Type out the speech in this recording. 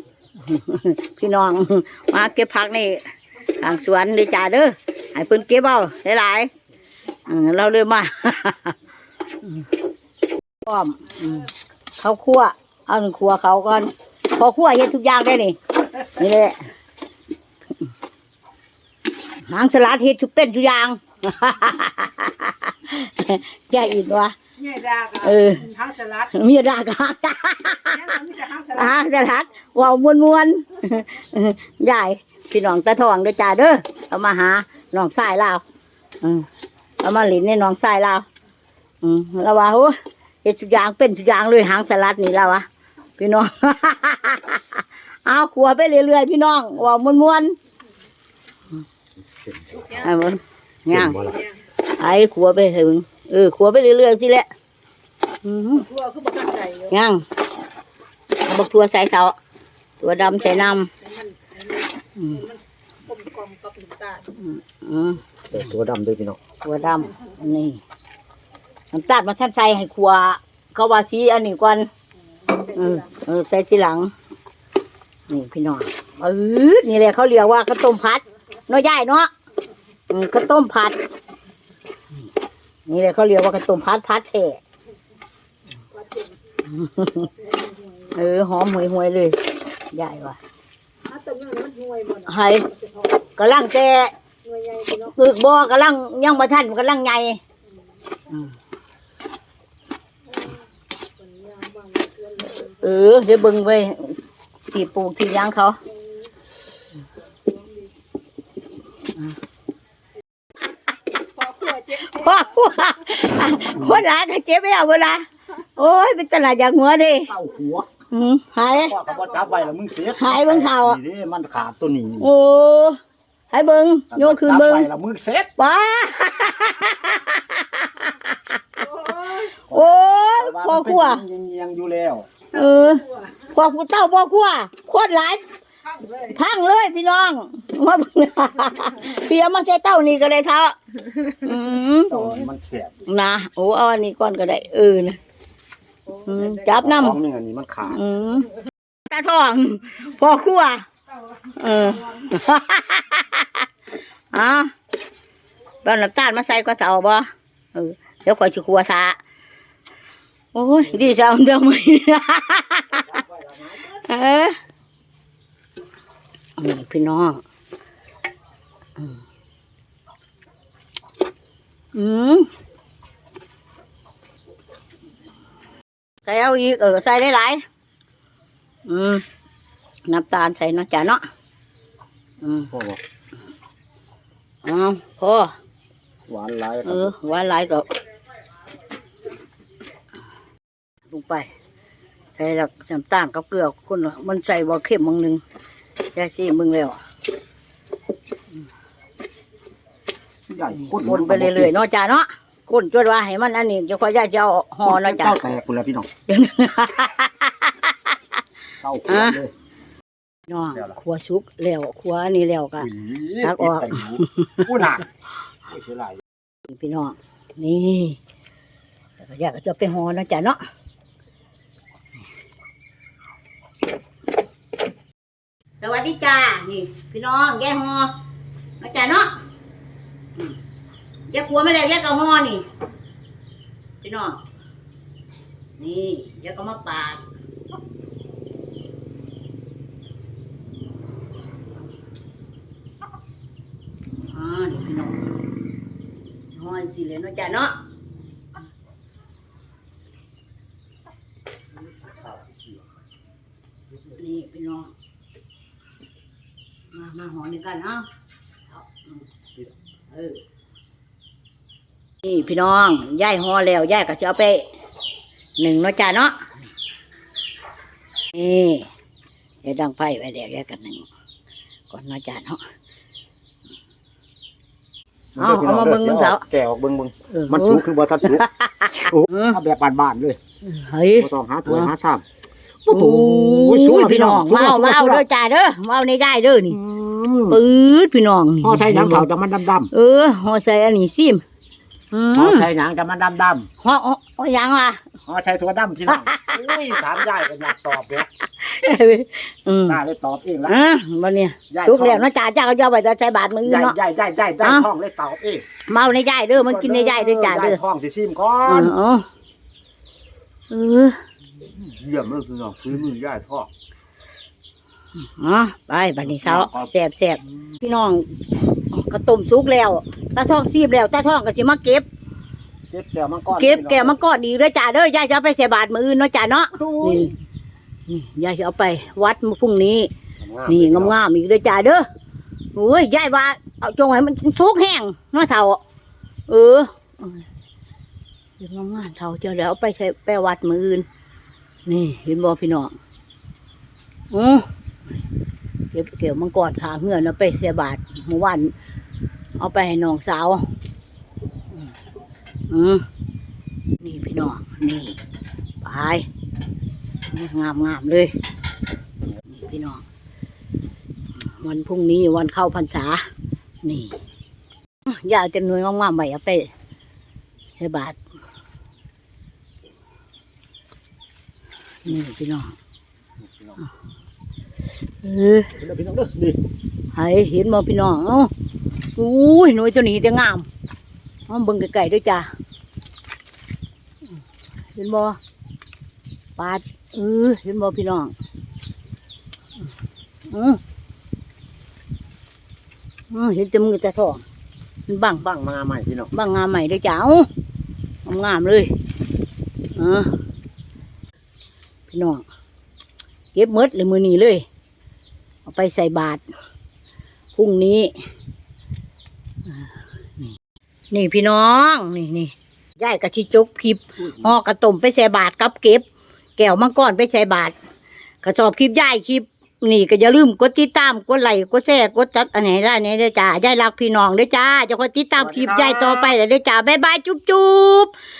พี่น้องมาเก็บผักนี่ทางสวนเลยจ้าเด้อให้เพิ่นเก็บเอาหลายๆอืม เราเลยมาพร้อมอืมเขาวคั่วเอาหนึ่งคั่วเขาก่อน พอคั่วเฮ็ดทุกอย่างได้นี่นี่แหละหางสลัดเฮ็ดทุกเป็นทุกอย่างแกอีกวะเนี่ยดากะเออทั้งสลัดเมียด่ากันเนี่ยมันมีแต่ทั้งสลัดหางสลัดเว่าวมวนมวนๆยายพี่น้องตาทองเด้อจ้าเด้อเอามาหาน้องชายเราอืม เอามาหลินในน้องชายเราอืมแล้วว่าโอ้เฮ็ดทุกอย่างเป็นทุกอย่างเลยหางสลัดนี่แล้ววะพี่น้อง เอาขัวไปเรื่อยๆพี่น้องเว่าวมวนมวนๆไอ้มึงย่างเห็นบ่ล่ะไอ้ขัวไปถึงเออขัวไปเรื่อยๆสิแหละอืมทั่วคือบ่ตั้งใจเลยย่างเอาบักทัวใส่เสาตัวดำใส่น้ให้มันำอืมกลมกลมกับน้ำตาลอืมแต่ตัวดำด้วยพี่น้อง ตัวดำนี่น้ำตาลมาชั้นใส่ให้ขัวเขาว่าสีอันนี้ก่อนเออเออใส่ทีหลัง นี่พี่น้องเออนี่แหละเขาเรียกว่าข้าวต้มผัดเน้อยใหญ่เนาะอืมข้าวต้มผัด นี่แหละเขาเรียกว่าข้าวต้มผัดผัดแท้เออหอมหวยหวยๆเลยใหญ่ว่ะถ้าต้มนั่นมันห่วยบ่น่ะไห้กำลังแต่ ห่วยใหญ่พี่น้องปึกบอกำลังยังมาทันกำลังใหญ่ออืมคนยามบางเกินเลยเออเดี๋ยวเบิ่งไว้สีปลูกสีหยังเขาพอขัวเจ็บว้าวคนหลายก็เจ็บไม่เอาเวลาโอ้ยเป็นตลาดอย่างหัวดิเต้าหัวอืมหายพ่อก็บ่จับไว้แล้วมึงเสียหายเบิ่งเสาอะนี่เด้มันขาดตัวนี้โอ้ ให้เบิ่งโยนคืนเบิ่งจัไว้แล้วมึงเสียว้าโอ้ยโอ้ยพ่อครัวเงียงๆอยู่แล้ว เออพ่อผู้เต้าพ่อครัวโคตรหลายข้างเลยพังเลยพี่น้องมาเบิ่งเพียมาใช้เต้านี่ก็ได้เท่าอืมตอนมันแคบนะโอ้เอาอันนี้ก่อนก็ได้เออนะอืมจับน้ของหนึงอันนี้มันขาดำอืมตาทองพ่อครัว เอออะบ้านน้ำตาลมาใส่ก็เต่าบ่เออเดี๋ยวคอยจะครัวซาโอ้ยดีจังเดียวไม่เออพี่น้องอืมอืมใส่เอาอีกเออใส่หลายอืม น้ำตาลใส่เนาะจ้ะเนาะอืมพ่อบอกเอาพอหวานหลายคเอรับอหวานหลายก็ลงไป ใส่แล้วน้ำตาลกับเกลือคนละมันใส่บ่เข้มมึงหนึ่งยายซีมึงแล้วใหญ่คนไปเรื่อยๆเนาะจ้าเนาะคนจวดว่าให้มันอันนี้จะคอยยายจะเอาห่อเนาะจ้าเต้าแตกคุณแล้วพี่น้องเต้าหัวเลย น้องขัวสุกแล้วขัวอันนี้แล้วก็ ตักออกติดไปยู่พูดหนักโอ้ยเสียหลายพี่น้องนี่แล้วก็อยากจะไปห่อเนาะจ้าเนาะสวัสดีจ้านี่ พี่น้องแย่ห่อเนาะจ้าเนาะอืมแยกขัวไม่แล้วแยกกระห่อนี่ พี่น้องนี่เดี๋ยวก็มาปาด อ่านี่ พี่น้องห้อยสิเลยเนาะจ้ะเนาะนี่พี่น้อง มามาหอนี่กันเนาะเออนี่พี่น้องย่ายหอแล้วย่ายก็จะเอาไปหนึ่งเนาะจ้ะเนาะนี่เดี๋ยวดังไฟไว้เดี๋ยวแยกกันหนึ่งก่อนเนาะจ้ะเนาะ เอาเอามาเบิ่งเบิ่งเสาแกะออกเบิ่งเบิ่งเออมันสุกคือบ่ทันสุกโอ้เออถ้าแบบบ้านๆเลยเฮ้ยบ่ต้องหาถ้วยหาชามโอ้โหสุกแล้วพี่น้องสุกเมาแล้วเมาสุกแล้วเด้อจ้าเด้อเมาในย่ายเด้อนี่อืมปื๊ดพี่น้องนี่ห่อใส่หยังเขาจะมันดำเออห่อใส่อันนี้ซิมอืๆห่อมใส่หยังจะมันดำห่อห่อห่อหยังอะๆห่อใส่ถั่วดำพี่น้องอุ้ยถามยายก็อยากตอบเลย อืมน่าได้ตอบเองละอะบัดเนี่ยยายทุกแล้วเนาะจ้าจ้าก็ย่อาไปจะใส่บาทมือใหญ่เนาะใหญ่ใหญ่ใหญ่ใหญ่อะท้องเลยตอบเองเมาในย่ายเด้อมันกินในย่ายเด้อจ้าเด้อใหญ่ท้องสิซิมก่อเอนอเอาเออเยี่ยมเลยพี่น้องซื้อมือยายท้องอ๋อไปบัดนี้เขาแซ่บแซ่บพี่น้องก็ต้มสุกแล้วตาทองซีบแล้วตาทองก็สิมาเก็บเก็บแก้วมังกรเก็บแก้วมังกรดีเด้อจ้าเด้อยายจะเอาไปใส่บาทมืออื่นเนาะจ้าเนาะตู้ นี่นี่ยายจะเอาไปวัดมื้อพรุ่งนี้ๆนี่งามๆอีกเด้อจ้าเด้อโอ้ยยายว่าเอาจงให้มันสุกแห้งเนาะเฒ่าเออเอองามๆเฒ่าเจ้าเดี๋ยวเอาไปใส่ไปวัดมืออื่น นี่เห็นบ่พี่น้องอือเก็บเกี่ยวมังกรขาเหือนเอาไปใส่บาทเมื่อวานเอาไปให้น้องสาว อืมนี่พี่น้องนี่ไป งามงามเลยนี่พี่น้อง วันพรุ่งนี้วันเข้าพรรษา นี่อยากจะหน่วยงามๆใบเอาไปใส่บาท นี่พี่น้องเออเดี๋ยเด้อนี่ให้เห็นบ่พี่น้องเอ้าอุ้ยหน่วยตัวนี้จะงามเอาเบิ่งไกลๆด้วยจ้าเห็นบ่ปาด เออเห็นบ่พี่น้องอืออือเห็นแต่มือแต่ท้องมันบังบ้างมาใหม่พี่น้อง บังงามใหม่ด้วยจ้างามๆเลยเออพี่น้องเก็บหมดเลยมือนี้เลย เอาไปใส่บาตรพรุ่งนี้อ่านี่นี่พี่น้อง นี่นี่ยายกะชิจกคลิปห่อกระต้มไปใส่บาตรกับเก็บ แก้วมังกรไปใส่บาทกระสอบคลิปย่ายคลิปนี่ก็อย่าลืมกดติดตามกดไลค์กดแชร์กดจับอันไหนได้เนี่ยด้จ้าย่ายรักพี่น้องด้อจ้าจะคอยติดตามคลิปย่ายต่อไปเลยด้จ้าบ๊ายบายจุ๊บจุ๊บ